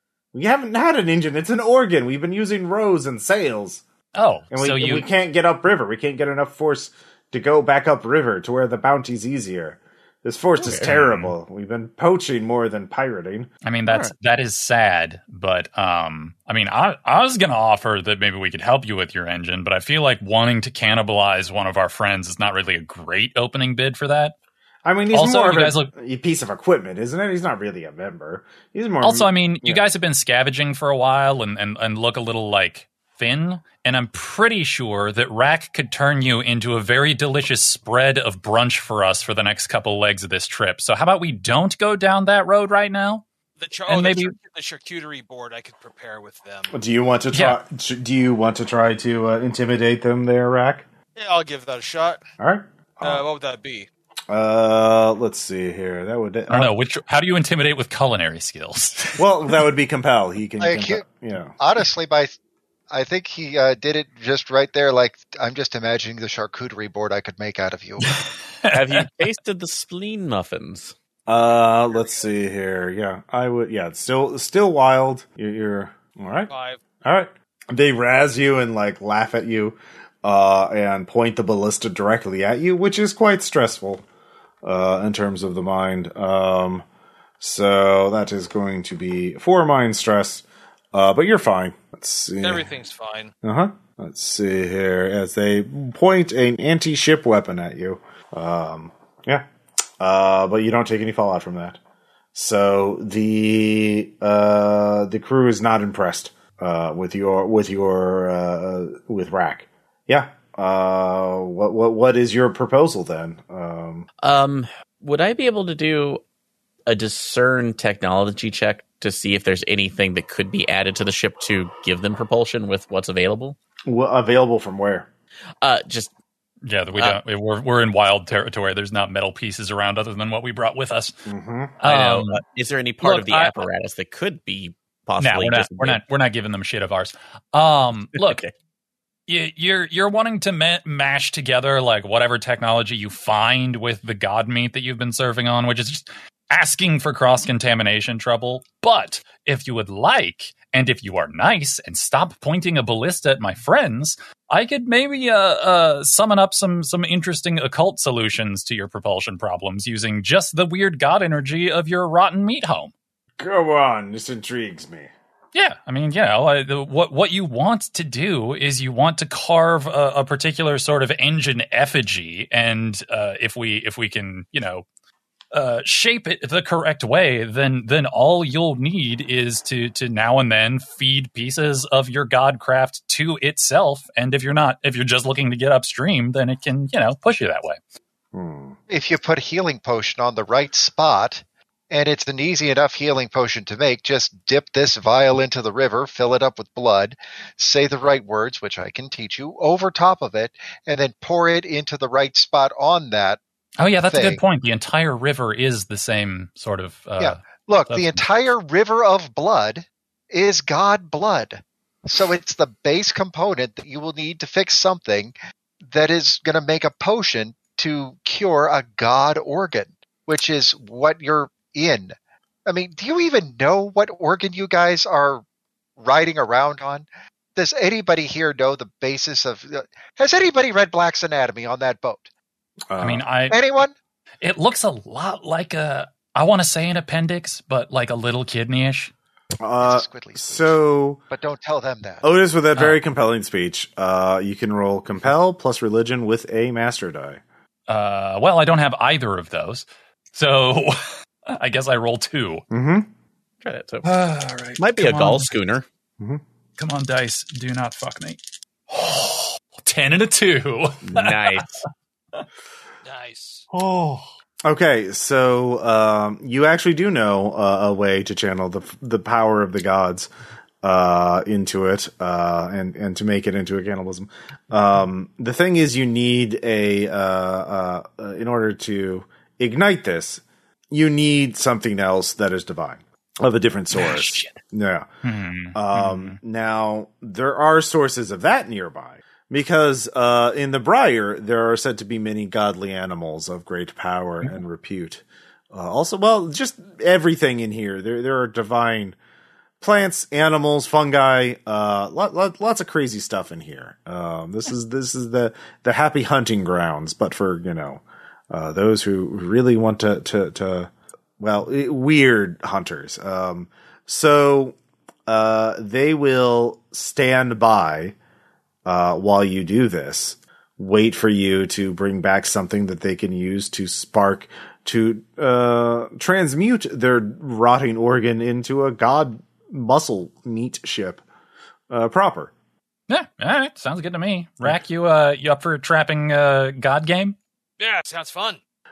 We haven't had an engine. It's an organ. We've been using rows and sails." Oh, And we, so and you we can't get upriver. We can't get enough force to go back upriver to where the bounty's easier. This force is terrible. We've been poaching more than pirating. I mean that's that is sad, but um I mean I I was gonna offer that maybe we could help you with your engine, but I feel like wanting to cannibalize one of our friends is not really a great opening bid for that. I mean, he's Also, more of you a guys look- a piece of equipment, isn't it? He's not really a member. He's more. Also, I mean, you Yeah. guys have been scavenging for a while and, and, and look a little like thin, and I'm pretty sure that Rack could turn you into a very delicious spread of brunch for us for the next couple legs of this trip. So how about we don't go down that road right now? The, char- And oh, maybe- the, char- the charcuterie board I could prepare with them. do you want to try? Do you want to try to uh, intimidate them there, Rack? Yeah, I'll give that a shot. All right. Uh, what would that be? Uh, let's see here. That would. I don't know which. How do you intimidate with culinary skills? Well, that would be compel. He can. Like compel- you- yeah. Honestly, by I think he uh, did it just right there. Like I'm just imagining the charcuterie board I could make out of you. Have you tasted the spleen muffins? Uh, let's see here. Yeah, I would. Yeah, it's still, still wild. You're, you're all right. Five. All right. They razz you and like laugh at you, uh, and point the ballista directly at you, which is quite stressful, uh, in terms of the mind. Um, so that is going to be four mind stress. Uh, but you're fine. Let's see. Everything's fine. Uh huh. Let's see here as they point an anti ship weapon at you. Um, yeah. Uh, but you don't take any fallout from that. So the uh, the crew is not impressed uh, with your with your uh, with Rack. Yeah. Uh, what what what is your proposal then? Um, Um, would I be able to do a discern technology check to see if there's anything that could be added to the ship to give them propulsion with what's available? wha- available from where? Uh, just yeah, that we Uh, don't. We're we're in wild territory. There's not metal pieces around other than what we brought with us. hmm I know. Um, uh, is there any part look, of the I- apparatus that could be No, possibly? Um, we're not. just- We're not. We're not giving them shit of ours. Um, look, Okay. y- you're you're wanting to ma- mash together like whatever technology you find with the god meat that you've been serving on, which is just asking for cross contamination trouble. But if you would like, and if you are nice and stop pointing a ballista at my friends, I could maybe uh, uh, summon up some some interesting occult solutions to your propulsion problems using just the weird god energy of your rotten meat home. Go on. This intrigues me. Yeah, I mean, you know, I, the, what what you want to do is you want to carve a, a particular sort of engine effigy, and uh, if we if we can, you know, uh, shape it the correct way, then then all you'll need is to to now and then feed pieces of your godcraft to itself, and if you're not if you're just looking to get upstream, then it can you know push you that way. Hmm. if you put healing potion on the right spot, and it's an easy enough healing potion to make, just dip this vial into the river, fill it up with blood, say the right words, which I can teach you, over top of it, and then pour it into the right spot on that Oh yeah, that's a Thing. good point. The entire river is the same sort of uh, Yeah. Look, That's- the entire river of blood is God blood. So it's the base component that you will need to fix something that is going to make a potion to cure a God organ, which is what you're in. I mean, do you even know what organ you guys are riding around on? Does anybody here know the basis of. uh, Has anybody read Black's Anatomy on that boat? I mean, I Uh, Anyone? It looks a lot like a I want to say an appendix, but like a little kidney-ish. uh, It's a squiddly squeeze, so. but don't tell them that. Otis with that Uh. very compelling speech. Uh, you can roll compel plus religion with a master die. Uh, well, I don't have either of those, so I guess I roll two. Mm-hmm. Try that. So, All right, might be a gull schooner. Come on, dice, do not fuck me. Ten and a two. nice. Nice. Oh, Okay, so um, you actually do know uh, a way to channel the the power of the gods uh, into it, uh, and and to make it into a cannibalism. Um, the thing is, you need a uh, uh, uh, in order to ignite this, you need something else that is divine of a different source. Yeah. Hmm. Um, Now there are sources of that nearby because uh, in the Briar there are said to be many godly animals of great power and repute. Uh, also, well, just everything in here. There there are divine plants, animals, fungi, uh, lot, lot, lots of crazy stuff in here. Um, this is this is the the happy hunting grounds, but for you know uh, those who really want to to, to well i- weird hunters. Um, so uh, they will stand by uh, while you do this. Wait for you to bring back something that they can use to spark to uh, transmute their rotting organ into a god muscle meat ship uh, proper. Yeah, all right, sounds good to me. Rack, you uh, you up for a trapping uh, god game? Yeah, sounds fun.